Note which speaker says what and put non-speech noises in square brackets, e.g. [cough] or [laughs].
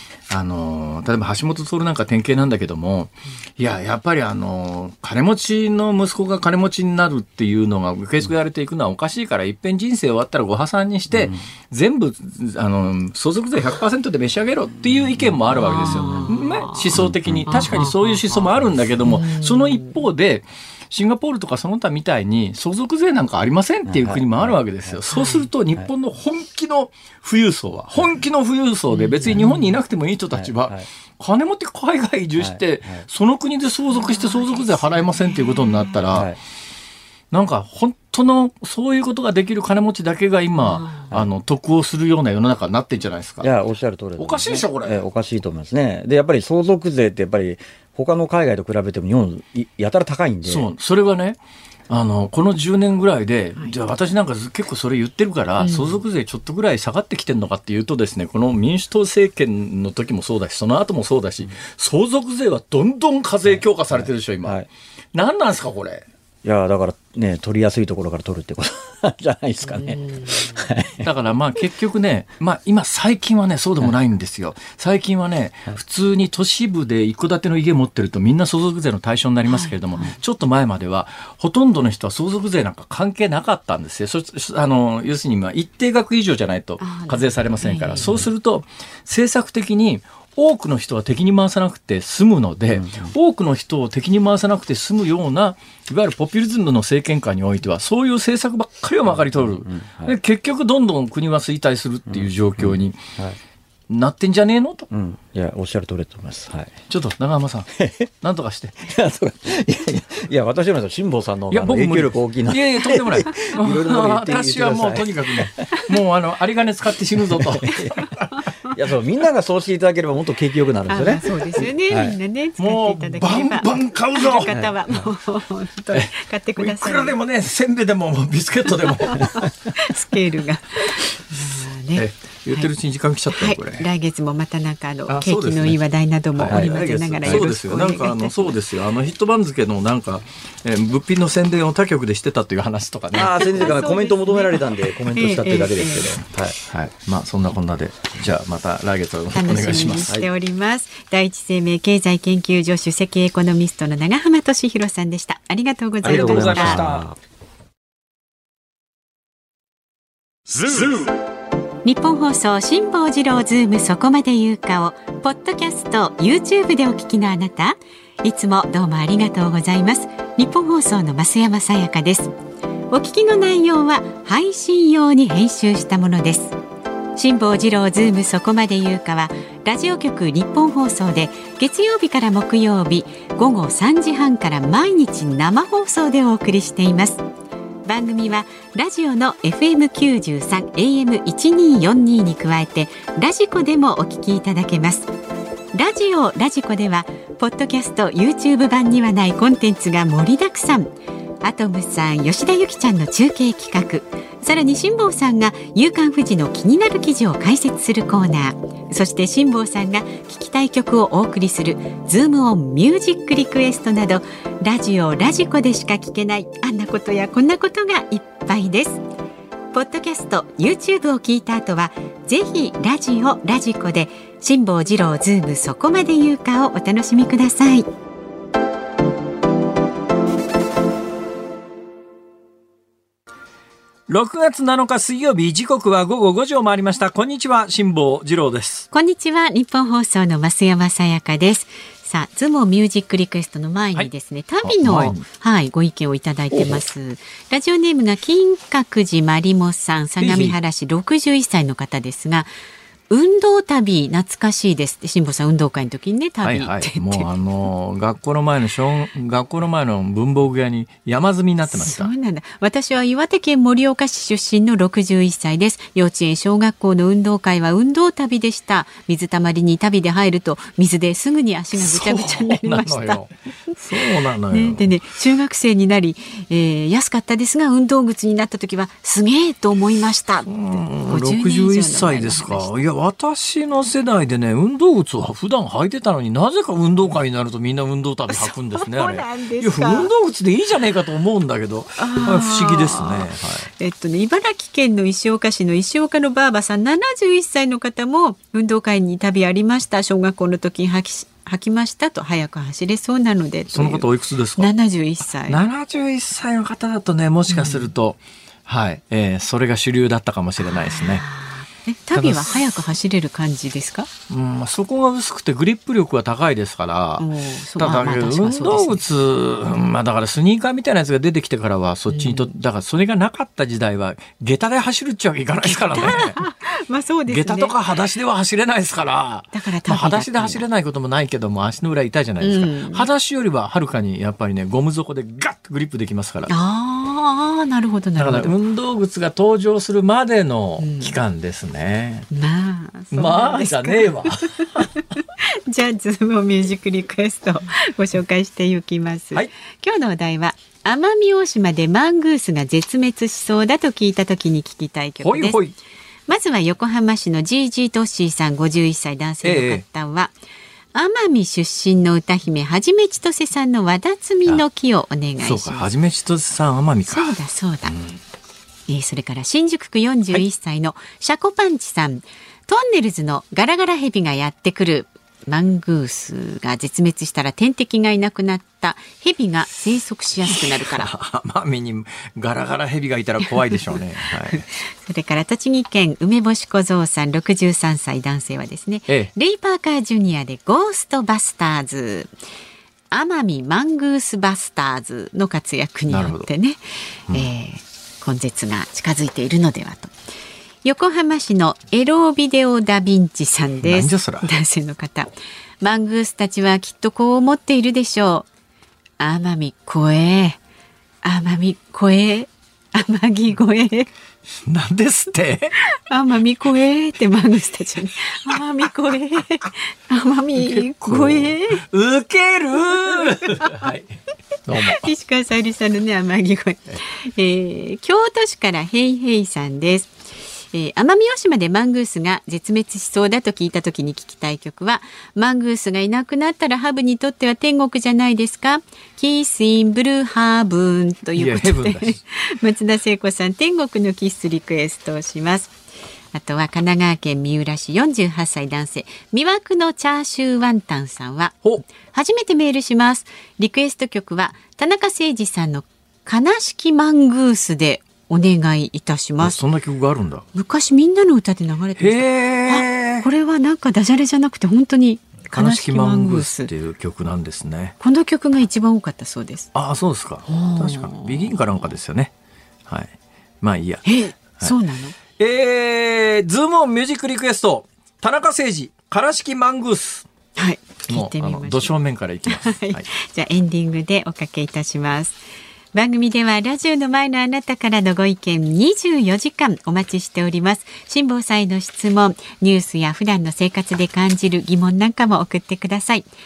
Speaker 1: あの、例えば橋本徹なんか典型なんだけども、いや、やっぱりあの、金持ちの息子が金持ちになるっていうのが受け継がれていくのはおかしいから、いっぺん人生終わったらご破産にして、全部、あの、相続税100%で召し上げろっていう意見もあるわけですよ。ね、思想的に。確かにそういう思想もあるんだけども、その一方で、シンガポールとかその他みたいに相続税なんかありませんっていう国もあるわけですよ。そうすると日本の本気の富裕層は、本気の富裕層で別に日本にいなくてもいい人たちは、金持って海外移住して、その国で相続して相続税払えませんっていうことになったら、なんか本当のそういうことができる金持ちだけが今、あの得をするような世の中になってんじゃないですか。
Speaker 2: いやおっしゃる通り、
Speaker 1: ね、おかしいでしょこれ、
Speaker 2: えおかしいと思いますね。でやっぱり相続税ってやっぱり他の海外と比べても日本やたら高いんで。
Speaker 1: そう、それはね、あの、この10年ぐらいで、はい、じゃあ私なんか結構それ言ってるから、うん、相続税ちょっとぐらい下がってきてるのかっていうとですね、この民主党政権の時もそうだし、その後もそうだし、うん、相続税はどんどん課税強化されてるでしょ、今。はい、何なんですか、これ。
Speaker 2: いやだからね取りやすいところから取るってこと [laughs] じゃないですかね。
Speaker 1: だからまあ結局ね、まあ今最近はねそうでもないんですよ。最近はね、普通に都市部で一戸建ての家持ってるとみんな相続税の対象になりますけれども、ちょっと前まではほとんどの人は相続税なんか関係なかったんですよ。そあの要するにまあ一定額以上じゃないと課税されませんから、そうすると政策的に多くの人は敵に回さなくて済むので、うん、多くの人を敵に回さなくて済むようないわゆるポピュリズムの政権下においてはそういう政策ばっかりをまかり通る、うんはい、結局どんどん国は衰退するっていう状況に。はいなってんじゃねえの？と、
Speaker 2: うん、いやおっしゃる通りだと思います、はい、
Speaker 1: ちょっと長浜さん [laughs] なんとかして。い
Speaker 2: やいやいや私は辛坊さんのいや僕影響力大きいな。
Speaker 1: いやいやとんでもない。[laughs] [laughs] 私はもうとにかくねもうあの有り金使って死ぬぞと。
Speaker 2: いやそうみんながそうしていただければもっと景気よくなるんですよね。
Speaker 3: そうですよね、はい、みんなね
Speaker 1: 使っていただければ。バンバン買うぞ。
Speaker 3: 方はもう本当に買ってください。
Speaker 1: いくらでもねせんべいでもビスケットでも。
Speaker 3: スケールが。
Speaker 1: ね。言ってるうちに時間来ちゃった、はい、これ、
Speaker 3: 来月もまたなんかあの景気のいい話題なども織り交ぜながら
Speaker 1: そうですよ。なんかあのそうですよ。あのヒット番付のなんか、えー、物品の宣伝を他局でしてたという話とかね。
Speaker 2: ああ宣伝かコメント求められたんでコメントしたっていうだけですけど、
Speaker 1: はい、はい、まあそんなこんなでじゃあまた来月お願いします。
Speaker 3: しております、第一生命経済研究所首席エコノミストの長浜俊弘さんでした。ありがとうございましたズー日本放送辛坊治郎ズームそこまで言うかをポッドキャスト YouTube でお聞きのあなたいつもどうもありがとうございます。日本放送の増山さやかです。お聞きの内容は配信用に編集したものです。辛坊治郎ズームそこまで言うかはラジオ局日本放送で月曜日から木曜日午後3時半から毎日生放送でお送りしています番組はラジオの FM93 AM1242 に加えてラジコでもお聞きいただけます。ラジオラジコではポッドキャスト YouTube 版にはないコンテンツが盛りだくさん。アトムさん吉田由紀ちゃんの中継企画。さらに辛坊さんが「夕刊富士」の気になる記事を解説するコーナー。そして辛坊さんが聞きたい曲をお送りする「ズームオンミュージックリクエスト」などラジオラジコでしか聞けないあんなことやこんなことがいっぱいです。ポッドキャスト YouTube を聞いた後はぜひラジオラジコで辛坊治郎ズームそこまで言うかをお楽しみください。
Speaker 1: 6月7日水曜日時刻は午後5時を回りました。こんにちは辛坊治郎です。
Speaker 3: こんにちは日本放送の増山さやかです。さあ、ズモミュージックリクエストの前にですね、はい、旅の、はい、ご意見をいただいてます。ラジオネームが金閣寺まりもさん、相模原市61歳の方ですが、運動旅懐かしいです。って辛坊さん運動会の時にね旅行って、
Speaker 1: もうあの学校の前の小学校の前の文房具屋に山積みになってました。
Speaker 3: そうなんだ。私は岩手県盛岡市出身の61歳です。幼稚園小学校の運動会は運動旅でした。水たまりに旅で入ると水ですぐに足がぐちゃぐちゃになりました。
Speaker 1: そうなのよ、
Speaker 3: ね、でね中学生になり、えー、安かったですが運動靴になった時はすげえと思いました。
Speaker 1: 61歳ですか。いや私の世代でね、運動靴は普段履いてたのになぜか運動会になるとみんな運動旅履くんですね、あれ。いや、運動靴でいいじゃねえかと思うんだけど、不思議ですね。はい、
Speaker 3: えっとね、茨城県の石岡市の石岡のばあばさん、71歳の方も運動会に旅ありました。小学校の時に履き履きましたと早く走れそうなので
Speaker 1: その方おいくつですか
Speaker 3: ？71歳。
Speaker 1: 71歳の方だとねもしかすると、うん、はい、えー、それが主流だったかもしれないですね。
Speaker 3: え旅は速く走れる感じですか？
Speaker 1: うん、そこが薄くてグリップ力が高いですからただ、まあ、運動靴、まあ、だからスニーカーみたいなやつが出てきてからはそっちにと、うん、だからそれがなかった時代は下駄で走るっちゃいかないですからね。[laughs]
Speaker 3: まあそうですね。
Speaker 1: 下駄とか裸足では走れないですから。だからまあ、裸足で走れないこともないけども足の裏痛いじゃないですか。うん、裸足よりははるかにやっぱりねゴム底でガッとグリップできますから。
Speaker 3: ああなるほどなるほど。
Speaker 1: だから運動靴が登場するまでの期間ですね。
Speaker 3: うん、まあ
Speaker 1: まあじゃねえわ。[laughs]
Speaker 3: じゃあズームミュージックリクエストご紹介していきます。はい、今日のお題は奄美大島でマングースが絶滅しそうだと聞いた時に聞きたい曲です。ほいほいまずは横浜市のジージートッシーさん51歳男性の方は、ええ、奄美出身の歌姫はじめちとせさんの和田摘みの木をお願いします。
Speaker 1: はじめちとせさん奄美か。
Speaker 3: そうだそうだ。うん、えー、それから新宿区41歳のシャコパンチさん、はい、トンネルズのガラガラヘビがやってくるマングースが絶滅したら天敵がいなくなったヘビが生息しやすくなるから。[laughs]
Speaker 1: 奄美にガラガラヘビがいたら怖いでしょうね。[laughs] はい、
Speaker 3: それから栃木県梅干し小僧さん63歳男性はですね、ええ、レイ・パーカージュニアでゴーストバスターズ。奄美マングースバスターズの活躍によってね、うん、えー、根絶が近づいているのではと。横浜市のエロビデオダヴィンチさんです。男性の方。マングースたちはきっとこう思っているでしょう。奄美怖え奄美怖え天城越え [laughs]
Speaker 1: なんですって？
Speaker 3: 奄美怖えってマングースたちに奄美怖え奄美怖え
Speaker 1: ウケる！はい。どうも。
Speaker 3: 石川さゆりさんのね天城越え、えー、京都市からヘイヘイさんですえー、奄美大島でマングースが絶滅しそうだと聞いた時に聞きたい曲はマングースがいなくなったらハブにとっては天国じゃないですか？キスインブルーハーブンということで。[laughs] 松田聖子さん天国のキスリクエストをします。あとは神奈川県三浦市48歳男性。魅惑のチャーシューワンタンさんは初めてメールします。リクエスト曲は田中誠二さんの悲しきマングースでお願いいたします。
Speaker 1: そんな曲があるんだ。
Speaker 3: 昔みんなの歌で流れてま。これはなんかダジャレじゃなくて本当に
Speaker 1: 悲しきマングースっていう曲なんですね。
Speaker 3: この曲が一番多かったそうです。
Speaker 1: ああ、そうですか。確かにビギンかなんかですよね。はい。まあいいや。
Speaker 3: えーはい、そうなの？
Speaker 1: えー、ズームオンミュージックリクエスト田中誠二悲しきマングース。
Speaker 3: はい。聞いてみましょう。
Speaker 1: 土正面からいきます。[laughs]
Speaker 3: はい。じゃあエンディングでおかけいたします。番組ではラジオの前のあなたからのご意見24時間お待ちしております。辛坊さんの質問ニュースや普段の生活で感じる疑問なんかも送ってください。